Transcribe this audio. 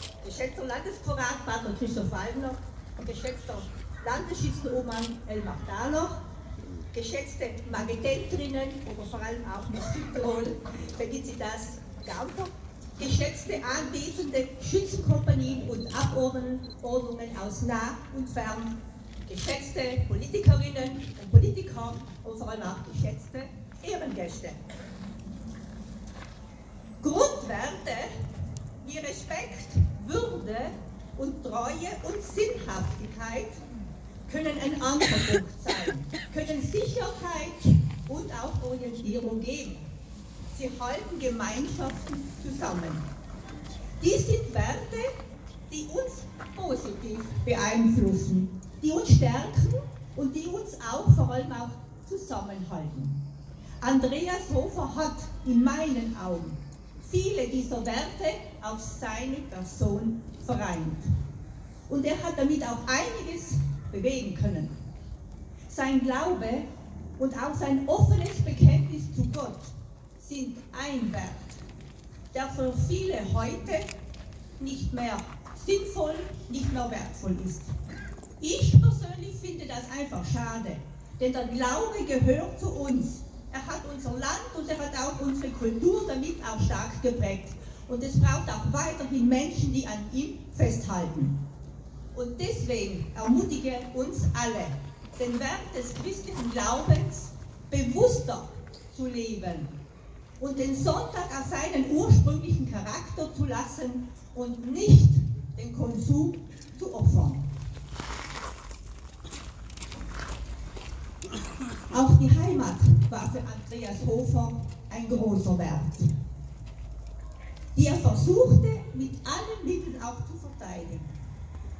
geschätzter Landeskurat Pater Christoph Waldner, geschätzter Landesschützenobmann Elmar Dahler, geschätzte Magdetentrinnen, aber vor allem auch Miss Südtirol, Felicitas Gaunter, geschätzte anwesende Schützenkompanien und Abordnungen aus nah und fern, geschätzte Politikerinnen und Politiker und vor allem auch geschätzte Ehrengäste. Grundwerte wie Respekt, Würde und Treue und Sinnhaftigkeit können ein anderer Punkt sein, können Sicherheit und auch Orientierung geben. Sie halten Gemeinschaften zusammen. Dies sind Werte, die uns positiv beeinflussen, die uns stärken und die uns auch vor allem auch zusammenhalten. Andreas Hofer hat in meinen Augen viele dieser Werte auf seine Person vereint. Und er hat damit auch einiges bewegen können. Sein Glaube und auch sein offenes Bekenntnis zu Gott sind ein Wert, der für viele heute nicht mehr sinnvoll, nicht mehr wertvoll ist. Ich persönlich finde das einfach schade, denn der Glaube gehört zu uns. Er hat unser Land und er hat auch unsere Kultur damit auch stark geprägt. Und es braucht auch weiterhin Menschen, die an ihm festhalten. Und deswegen ermutige uns alle, den Wert des christlichen Glaubens bewusster zu leben und den Sonntag als seinen ursprünglichen Charakter zu lassen und nicht den Konsum zu opfern. Auch die Heimat war für Andreas Hofer ein großer Wert, die er versuchte mit allen Mitteln auch zu verteidigen.